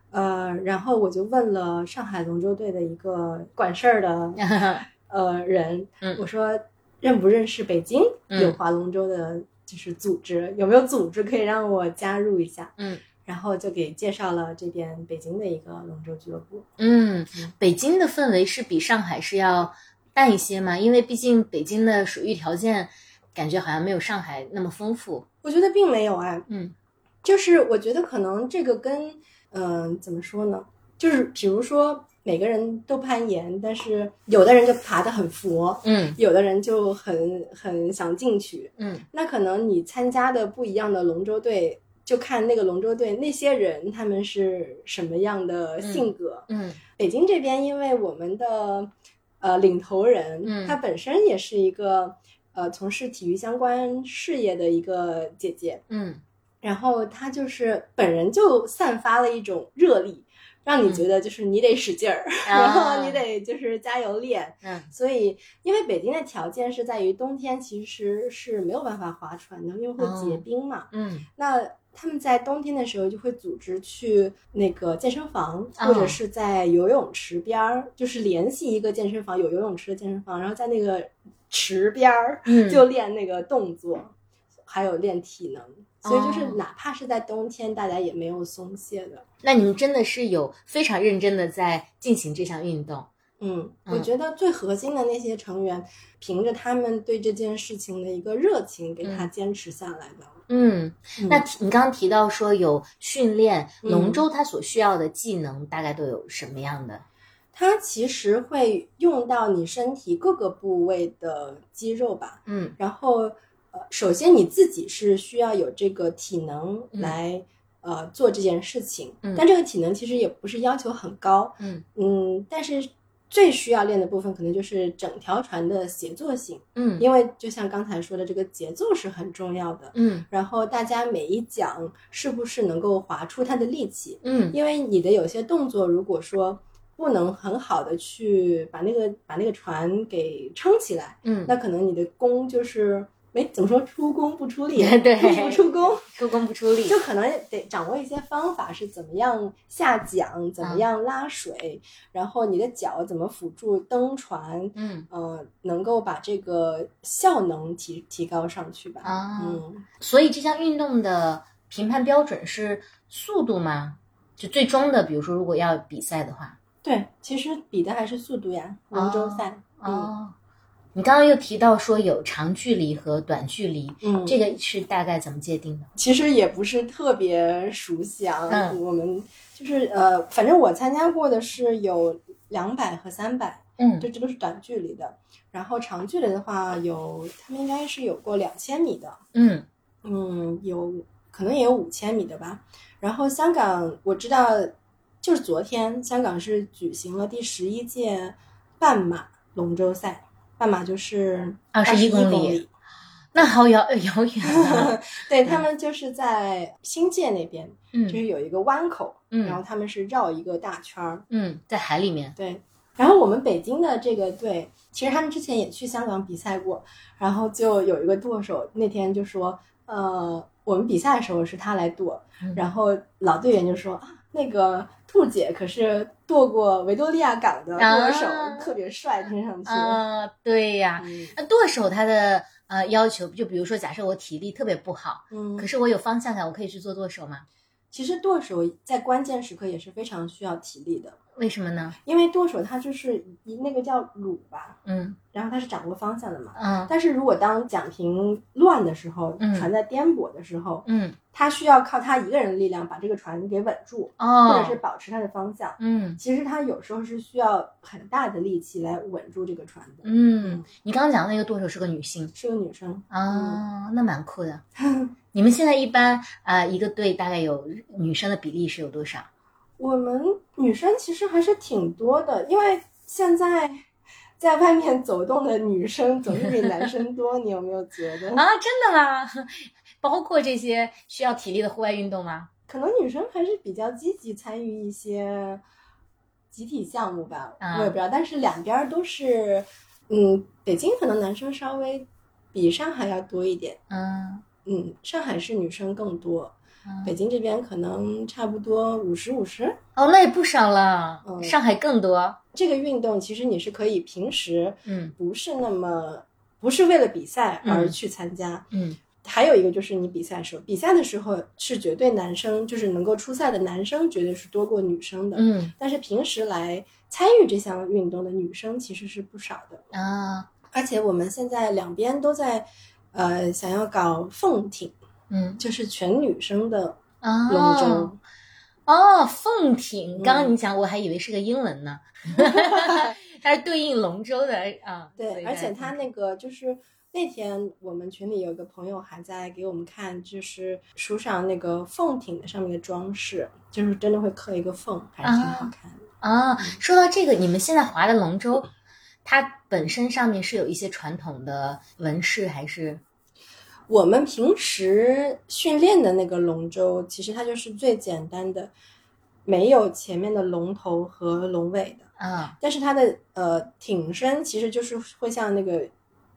呃，然后我就问了上海龙舟队的一个管事儿的呃人，嗯我说认不认识北京嗯有划龙舟的，就是组织、有没有组织可以让我加入一下？嗯然后就给介绍了这边北京的一个龙舟俱乐部。 嗯，北京的氛围是比上海是要淡一些嘛？因为毕竟北京的水域条件感觉好像没有上海那么丰富。我觉得并没有啊，嗯就是我觉得可能这个跟嗯、怎么说呢？就是比如说每个人都攀岩，但是有的人就爬得很佛，嗯有的人就很很想进去。嗯那可能你参加的不一样的龙舟队，就看那个龙舟队那些人他们是什么样的性格。嗯北京这边，因为我们的呃领头人，嗯她本身也是一个呃从事体育相关事业的一个姐姐，嗯然后她就是本人就散发了一种热力，让嗯你觉得就是你得使劲儿， 啊然后你得就是加油练。嗯所以，因为北京的条件是在于冬天其实是没有办法划船的，因为会结冰嘛。嗯那他们在冬天的时候就会组织去那个健身房，哦或者是在游泳池边儿，就是联系一个健身房有游泳池的健身房，然后在那个池边儿嗯就练那个动作，还有练体能。所以就是哦哪怕是在冬天，大家也没有松懈的。那你们真的是有非常认真的在进行这项运动，嗯，我嗯觉得最核心的那些成员，凭着他们对这件事情的一个热情，给他坚持下来的。嗯，嗯那提你刚刚提到说有训练嗯龙舟，它所需要的技能大概都有什么样的？它其实会用到你身体各个部位的肌肉吧。嗯然后，呃，首先你自己是需要有这个体能嗯来、呃做这件事情，嗯但这个体能其实也不是要求很高，嗯嗯，但是最需要练的部分可能就是整条船的协作性，嗯因为就像刚才说的，这个节奏是很重要的。嗯然后大家每一桨是不是能够划出它的力气？嗯因为你的有些动作，如果说不能很好的去把那个把那个船给撑起来，嗯，那可能你的功就是没怎么说出工不出力， 对力不出工，出工不出力，就可能得掌握一些方法，是怎么样下桨，怎啊么样拉水，然后你的脚怎么辅助蹬船。嗯呃，能够把这个效能提提高上去吧。啊嗯，所以这项运动的评判标准是速度吗？就最终的，比如说如果要比赛的话，对，其实比的还是速度呀，啊龙舟赛。哦，你刚刚又提到说有长距离和短距离，嗯，这个是大概怎么界定的？其实也不是特别熟悉啊。嗯我们就是呃，反正我参加过的是有两百和三百，嗯这这都是短距离的。然后长距离的话有，他们应该是有过两千米的，嗯嗯，有可能也有五千米的吧。然后香港我知道，就是昨天香港是举行了第十一届半马龙舟赛，半马就是21 21啊公里公里。那好遥 遥远 啊对他们就是在新界那边，就嗯是有一个湾口，然后嗯他们是绕一个大圈儿。嗯，在海里面，对，然后我们北京的这个队，其实他们之前也去香港比赛过，然后就有一个舵手那天就说，呃，我们比赛的时候是他来舵，嗯然后老队员就说啊，那个兔姐可是舵过维多利亚港的舵手，啊特别帅，听上去。啊、对呀、嗯那舵手他的呃要求，就比如说，假设我体力特别不好，嗯可，是我有方向感，我可以去做舵手吗？其实舵手在关键时刻也是非常需要体力的，为什么呢？因为舵手他就是以那个叫橹吧，嗯然后他是掌握方向的嘛。嗯但是如果当桨平乱的时候，嗯船在颠簸的时候，嗯他需要靠他一个人的力量把这个船给稳住，或者是哦，保持它的方向。嗯其实他有时候是需要很大的力气来稳住这个船的。嗯，你刚刚讲的那个舵手是个女性是个女生，啊、哦，那蛮酷 的。你们现在一般啊、呃一个队大概有女生的比例是有多少？我们女生其实还是挺多的，因为现在 在外面走动的女生总是比男生多，你有没有觉得？啊，真的吗？ 包括这些需要体力的户外运动吗？可能女生还是比较积极参与一些集体项目吧，啊我也不知道。但是两边儿都是，嗯，北京可能男生稍微比上海要多一点，嗯，嗯，上海是女生更多，嗯北京这边可能差不多五十五十。哦，那也不少了，嗯上海更多。这个运动其实你是可以平时嗯不是那么不是为了比赛而嗯去参加，嗯还有一个就是你比赛的时候，比赛的时候是绝对男生就是能够出赛的男生绝对是多过女生的，嗯但是平时来参与这项运动的女生其实是不少的，啊而且我们现在两边都在，呃，想要搞凤艇，嗯就是全女生的啊龙舟。哦，凤挺，刚刚你讲，我还以为是个英文 呢，它是对应龙舟的啊。所对，以而大且家他那个就是那天我们群里有个朋友还在给我们看，就是书上那个凤艇的上面的装饰，就是真的会刻一个凤，还是挺好看的。啊，说到这个，你们现在划的龙舟，它本身上面是有一些传统的纹饰，还是我们平时训练的那个龙舟，其实它就是最简单的，没有前面的龙头和龙尾的，啊但是它的呃艇身其实就是会像那个